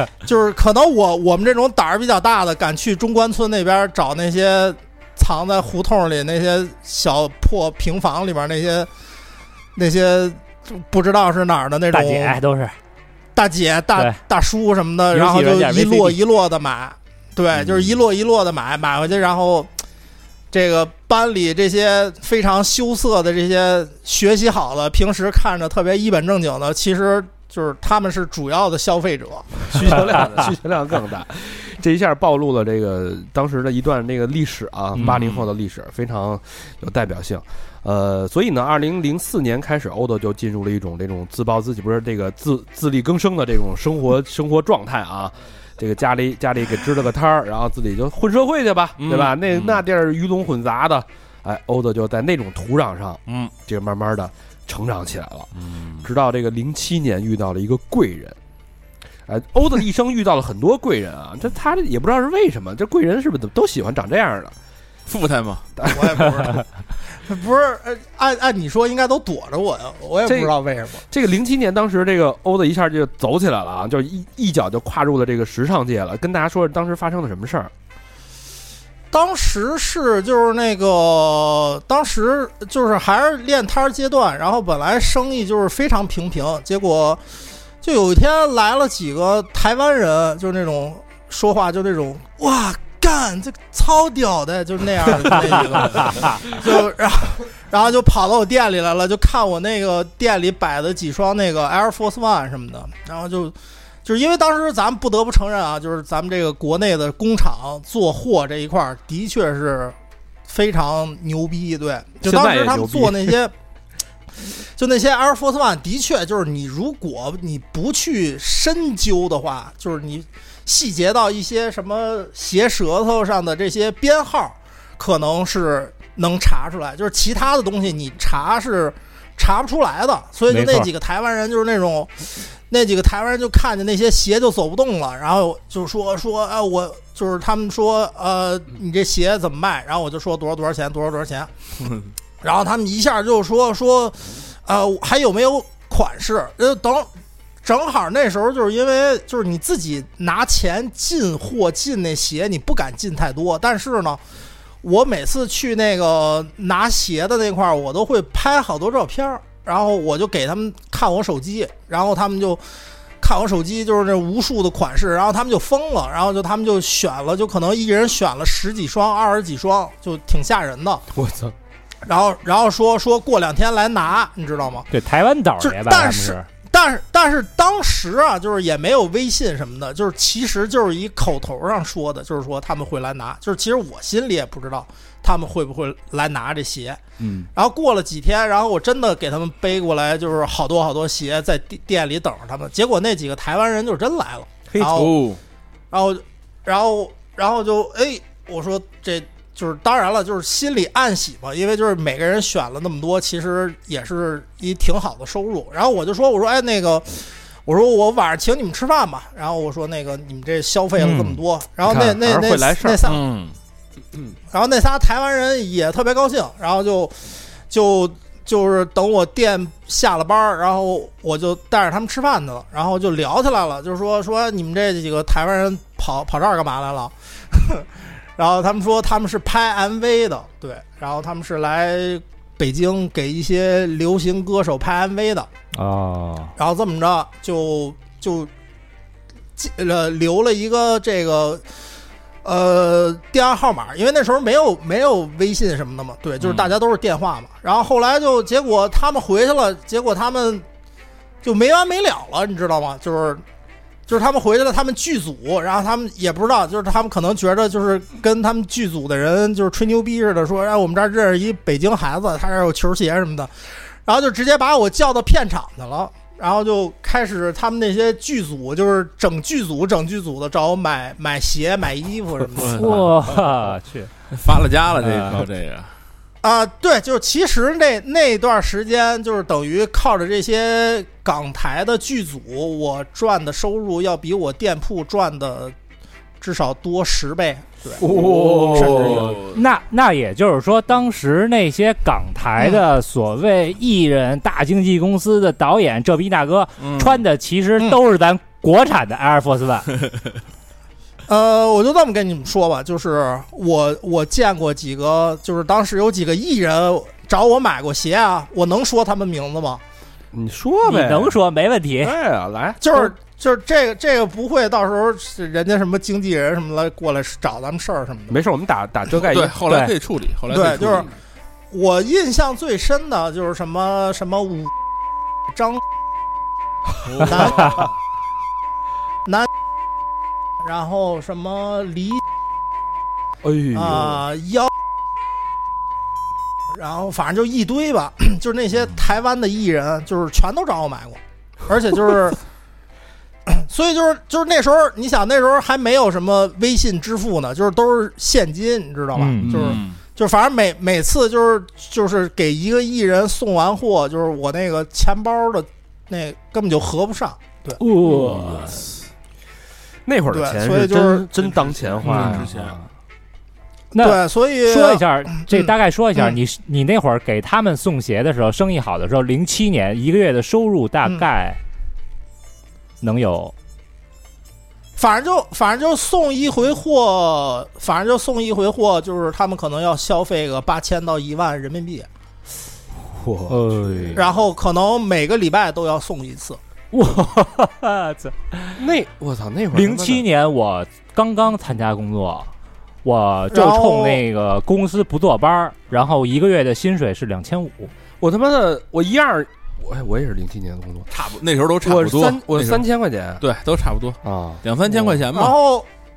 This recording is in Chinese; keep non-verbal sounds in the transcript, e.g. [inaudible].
就是可能我我们这种胆儿比较大的，敢去中关村那边找那些藏在胡同里那些小破平房里边那些那些不知道是哪儿的那种大姐都是大姐、大对大叔什么的，游戏然后就软件一摞 VCD 一摞的买，对，就是嗯一摞一摞的买，买回去，然后这个班里这些非常羞涩的这些学习好了，平时看着特别一本正经的，其实就是他们是主要的消费者。 [laughs] 需 [laughs] 求量需求量更大，这一下暴露了这个当时的一段那个历史啊嗯，八零后的历史非常有代表性。呃，所以呢，二零零四年开始，欧德就进入了一种这种自暴自己，不是这个自自力更生的这种生活生活状态啊。这个家里家里给支了个摊儿，然后自己就混社会去吧，嗯对吧？那嗯那地儿鱼龙混杂的，哎，欧德就在那种土壤上，嗯这个慢慢的成长起来了。嗯，直到这个零七年遇到了一个贵人。呃，欧子一生遇到了很多贵人啊，这他也不知道是为什么，这贵人是不是都喜欢长这样的？富态嘛， [laughs] 我也不知道，不是，呃按按你说应该都躲着我呀，我也不这知道为什么。这个零七年当时这个欧子一下就走起来了啊，就一一脚就跨入了这个时尚界了。跟大家说说当时发生了什么事儿。当时是就是那个，当时就是还是练摊儿阶段，然后本来生意就是非常平平，结果就有一天来了几个台湾人，就是那种说话就那种哇干这个超屌的，就是那样的那一个，就然后然后就跑到我店里来了，就看我那个店里摆的几双那个 Air Force One 什么的，然后就就是因为当时咱们不得不承认啊，就是咱们这个国内的工厂做货这一块儿的确是非常牛逼，对，就当时他们做那些。就那些 Air Force One，的确就是你，如果你不去深究的话，就是你细节到一些什么鞋舌头上的这些编号，可能是能查出来，就是其他的东西你查是查不出来的。所以就没那错几个台湾人就是那种，那几个台湾人就看见那些鞋就走不动了，然后就说说哎我就是他们说呃你这鞋怎么卖？然后我就说多少多少钱多少多 [laughs] 少钱，然后他们一下就说说呃还有没有款式？呃等。正好那时候就是因为就是你自己拿钱进货进那鞋，你不敢进太多，但是呢，我每次去那个拿鞋的那块儿，我都会拍好多照片儿，然后我就给他们看我手机，然后他们就看我手机，就是那无数的款式，然后他们就疯了，然后就他们就选了，就可能一人选了十几双、二十几双，就挺吓人的。我操！然后，然后说说过两天来拿，你知道吗？对，台湾岛就是爷吧，但他们是是但是但是当时啊，就是也没有微信什么的，就是其实就是以口头上说的，就是说他们会来拿，就是其实我心里也不知道他们会不会来拿这鞋。嗯，然后过了几天，然后我真的给他们背过来，就是好多好多鞋在店店里等着他们。结果那几个台湾人就真来了，嘿然后哦，然后然后然后就哎，我说这就是当然了，就是心里暗喜嘛，因为就是每个人选了那么多，其实也是一挺好的收入。然后我就说，我说哎那个。我说我晚上请你们吃饭吧，然后我说那个你们这消费了这么多，然后哦那你看那还是那会来事儿那仨嗯，然后那仨台湾人也特别高兴，然后就就就是等我店下了班儿，然后我就带着他们吃饭去了，然后就聊起来了，就是说说你们这几个台湾人跑跑这儿干嘛来了？ [laughs] 然后他们说他们是拍 MV 的，对，然后他们是来北京给一些流行歌手拍 MV 的，哦，然后这么着就就呃留了一个这个呃电话号码，因为那时候没有没有微信什么的嘛，对，就是嗯大家都是电话嘛。然后后来就结果他们回去了，结果他们就没完没了了，你知道吗？就是。就是他们回去了，他们剧组，然后他们也不知道，就是他们可能觉得就是跟他们剧组的人就是吹牛逼似的，说哎我们这儿认识一北京孩子，他这儿有球鞋什么的，然后就直接把我叫到片场去了，然后就开始他们那些剧组，就是整剧组整剧组的找我买买鞋、买衣服什么的我去，发了家了这啊个这个，啊、对，就是其实那那段时间，就是等于靠着这些港台的剧组，我赚的收入要比我店铺赚的至少多十倍。对，哦，那那也就是说，当时那些港台的所谓艺人、大经纪公司的导演，这逼大哥嗯穿的其实都是咱国产的 Air Force One，呃，我就这么跟你们说吧，就是我我见过几个，就是当时有几个艺人找我买过鞋啊，我能说他们名字吗？你说你呗，能说没问题对。啊，来，就是就是这个这个不会，到时候是人家什么经纪人什么来过来找咱们事儿什么的。没事，我们打打遮盖一对，后来可以处理，后来可以处理对就是我印象最深的就是什么什么五 [laughs] 张，哦然后什么黎哎呦，啊、幺，然后反正就一堆吧，就是那嗯些台湾的艺人，就是全都找我买过，而且就是。所以就是就是那时候，你想那时候还没有什么微信支付呢，就是都是现金，你知道吧？嗯就是嗯就反正每每次就是就是给一个艺人送完货，就是我那个钱包的那根本就合不上。哦，那会儿的对钱所以是就是真真当钱花啊嗯呀之前，那对，所以说一下，这嗯大概说一下，嗯你你那会儿给他们送鞋的时候，生意好的时候，零七年一个月的收入大概能有反正就反正就送一回货，反正就送一回货，就是他们可能要消费个八千到一万人民币，嚯，呃，然后可能每个礼拜都要送一次。我操！那我操，那会儿零七年我刚刚参加工作，我就冲那个公司不坐班儿，然后一个月的薪水是两千五。我他妈的，我一二，我哎我也是零七年的工作，差不那时候都差我不是多，三我那是时候三千块钱对都差不多，啊，两三千块钱然吧。后，